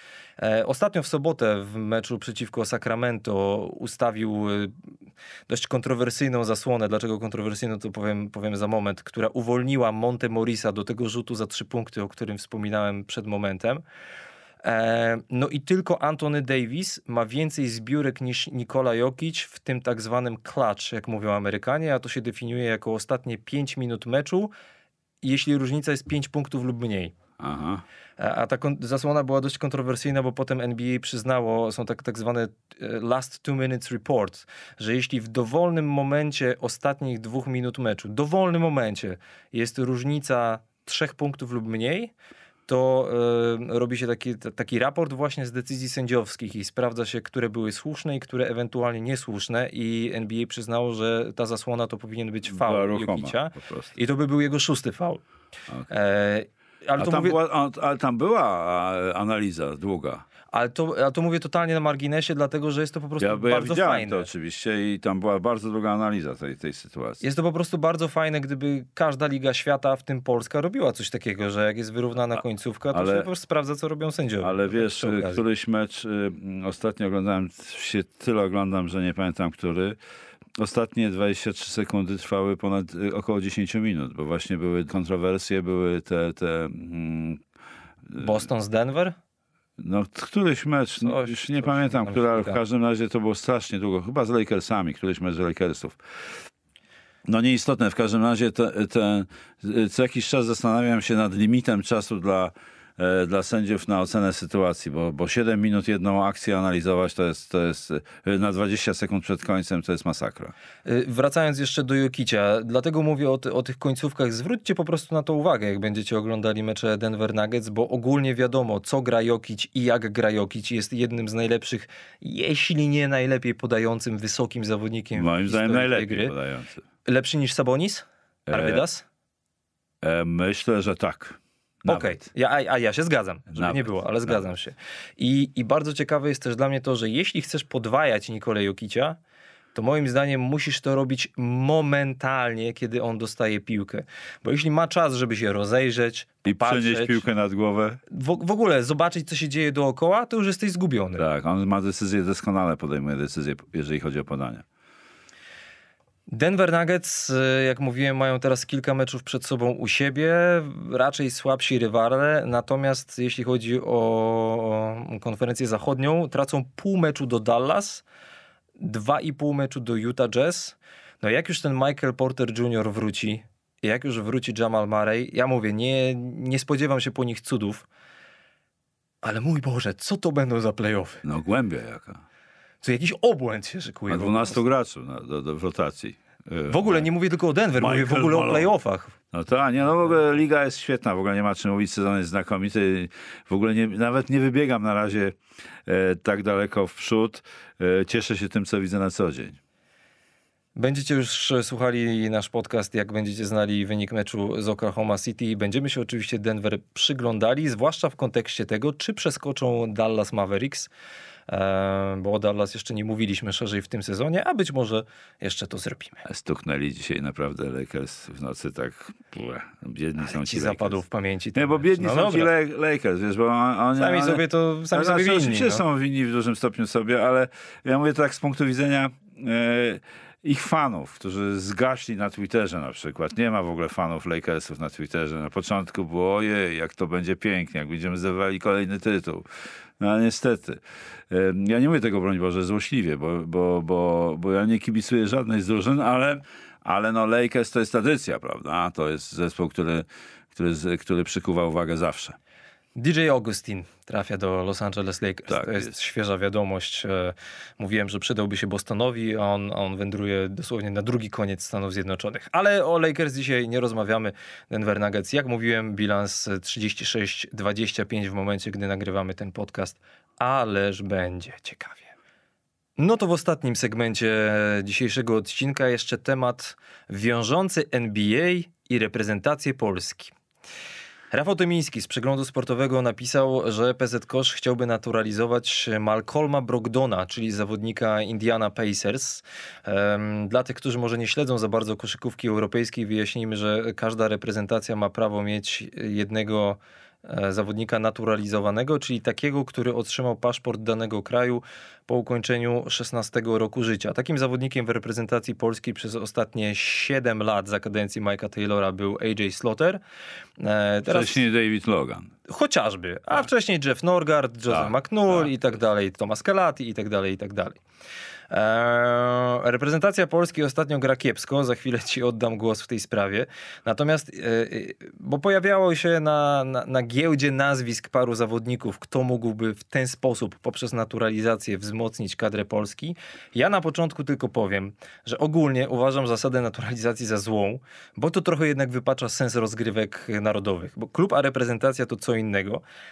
E, ostatnio w sobotę w meczu przeciwko Sacramento ustawił e, dość kontrowersyjną zasłonę. Dlaczego kontrowersyjną, to powiem, powiem za moment, która uwolniła Monte Morisa do tego rzutu za trzy punkty, o którym wspominałem przed momentem. E, No i tylko Anthony Davis ma więcej zbiórek niż Nikola Jokic w tym tak zwanym clutch, jak mówią Amerykanie, a to się definiuje jako ostatnie 5 minut meczu, jeśli różnica jest 5 punktów lub mniej. Aha. A ta zasłona była dość kontrowersyjna, bo potem NBA przyznało, są tak, tak zwane e, last two minutes report, że jeśli w dowolnym momencie ostatnich dwóch minut meczu, dowolnym momencie jest różnica trzech punktów lub mniej, to e, robi się taki, t- taki raport właśnie z decyzji sędziowskich i sprawdza się, które były słuszne i które ewentualnie niesłuszne i NBA przyznało, że ta zasłona to powinien być faul Jokicia i to by był jego szósty faul. Okej. E, ale A to tam, mówię... była, ale tam była analiza długa. Ale to, ja to mówię totalnie na marginesie, dlatego że jest to po prostu Ja, bo ja bardzo widziałem fajne. to oczywiście i tam była bardzo długa analiza tej, tej sytuacji. Jest to po prostu bardzo fajne, gdyby każda liga świata, w tym Polska, robiła coś takiego, że jak jest wyrównana końcówka, to ale- się po prostu sprawdza, co robią sędziowie. Ale Tak wiesz, któryś mecz y, ostatnio oglądałem, się tyle oglądam, że nie pamiętam który. Ostatnie 23 sekundy trwały ponad y, około 10 minut, bo właśnie były kontrowersje, były te, te mm, Boston z Denver? no któryś mecz, Coś- już nie coś pamiętam, ale w każdym razie to było strasznie długo, chyba z Lakersami, któryś mecz z Lakersów. No nieistotne, w każdym razie te, te, co jakiś czas zastanawiam się nad limitem czasu dla, dla sędziów na ocenę sytuacji, bo, bo 7 minut jedną akcję analizować to jest, to jest e, na 20 sekund przed końcem to jest masakra. Y, Wracając jeszcze do Jokicia, dlatego mówię o, o tych końcówkach. Zwróćcie po prostu na to uwagę, jak będziecie oglądali mecze Denver Nuggets, bo ogólnie wiadomo, co gra Jokic i jak gra Jokic. Jest jednym z najlepszych, jeśli nie najlepiej podającym wysokim zawodnikiem Moim zdaniem najlepiej gry. podający. Lepszy niż Sabonis? E, Arvidas? E, myślę, że tak. Okej, Nawet. ja, a, ja się zgadzam, żeby Nawet, nie było, ale zgadzam się. I, I bardzo ciekawe jest też dla mnie to, że jeśli chcesz podwajać Nikolę Jokicia, to moim zdaniem musisz to robić momentalnie, kiedy on dostaje piłkę. Bo jeśli ma czas, żeby się rozejrzeć, I przenieść piłkę nad głowę. w, w ogóle zobaczyć, co się dzieje dookoła, to już jesteś zgubiony. Tak, on ma decyzję, doskonale podejmuje decyzję, jeżeli chodzi o podania. Denver Nuggets, y, jak mówiłem, mają teraz kilka meczów przed sobą u siebie, raczej słabsi rywale, natomiast jeśli chodzi o konferencję zachodnią, tracą pół meczu do Dallas, dwa i pół meczu do Utah Jazz. No jak już ten Michael Porter Jr. wróci, jak już wróci Jamal Murray, ja mówię, nie, nie spodziewam się po nich cudów, ale mój Boże, co to będą za playoffy? No głębia jaka. To jakiś obłęd się szykuje. Na 12 graczy na, do, do, w rotacji. E, W ogóle nie mówię tylko o Denver, mówię w Michael ogóle o Malone. playoffach. No to, a nie, no w ogóle liga jest świetna, w ogóle nie ma czym mówić, sezon jest znakomity. W ogóle nie, nawet nie wybiegam na razie e, tak daleko w przód. E, cieszę się tym, co widzę na co dzień. Będziecie już słuchali nasz podcast, jak będziecie znali wynik meczu z Oklahoma City. Będziemy się oczywiście Denver przyglądali, zwłaszcza w kontekście tego, czy przeskoczą Dallas Mavericks, bo o Dallas jeszcze nie mówiliśmy szerzej w tym sezonie, a być może jeszcze to zrobimy. Stuknęli dzisiaj naprawdę Lakers w nocy tak, biedni są ci Ci zapadł w pamięci. Nie, bo biedni No są ci dobra. Le- Lakers, wiesz, bo on- oni... Sami one- sobie to, sami Ale sobie znaczy, winni. Oczywiście no. są winni w dużym stopniu sobie, ale ja mówię to tak z punktu widzenia e, ich fanów, którzy zgaśli na Twitterze na przykład. Nie ma w ogóle fanów Lakersów na Twitterze. Na początku było, ojej, jak to będzie pięknie, jak będziemy zdobywali kolejny tytuł. No niestety. Ja nie mówię tego, broń Boże, złośliwie, bo, bo, bo, bo ja nie kibicuję żadnej z drużyn, ale, ale no Lakers to jest tradycja, prawda? To jest zespół, który, który, który przykuwa uwagę zawsze. DJ Augustin trafia do Los Angeles Lakers. Tak to jest, jest. świeża wiadomość. E, Mówiłem, że przydałby się Bostonowi, a on, a on wędruje dosłownie na drugi koniec Stanów Zjednoczonych. Ale o Lakers dzisiaj nie rozmawiamy. Denver Nuggets, jak mówiłem, bilans 36-25 w momencie, gdy nagrywamy ten podcast. Ależ będzie ciekawie. No to w ostatnim segmencie dzisiejszego odcinka jeszcze temat wiążący NBA i reprezentację Polski. Rafał Tymiński z przeglądu sportowego napisał, że PZ Kosz chciałby naturalizować Malcolma Brogdona, czyli zawodnika Indiana Pacers. Dla tych, którzy może nie śledzą za bardzo koszykówki europejskiej, wyjaśnijmy, że każda reprezentacja ma prawo mieć jednego zawodnika naturalizowanego, czyli takiego, który otrzymał paszport danego kraju po ukończeniu 16 roku życia. Takim zawodnikiem w reprezentacji polskiej przez ostatnie 7 lat za kadencji Mike'a Taylora był AJ Slaughter. E, Teraz Wcześniej David Logan. chociażby, a wcześniej Jeff Norgard, Joseph Tak, McNull tak, i tak dalej, Thomas Kalati i tak dalej, i tak dalej. Eee, reprezentacja Polski ostatnio gra kiepsko, za chwilę ci oddam głos w tej sprawie. Natomiast, e, e, bo pojawiało się na, na, na giełdzie nazwisk paru zawodników, kto mógłby w ten sposób, poprzez naturalizację, wzmocnić kadrę Polski. Ja na początku tylko powiem, że ogólnie uważam zasadę naturalizacji za złą, bo to trochę jednak wypacza sens rozgrywek narodowych, bo klub a reprezentacja to co innego,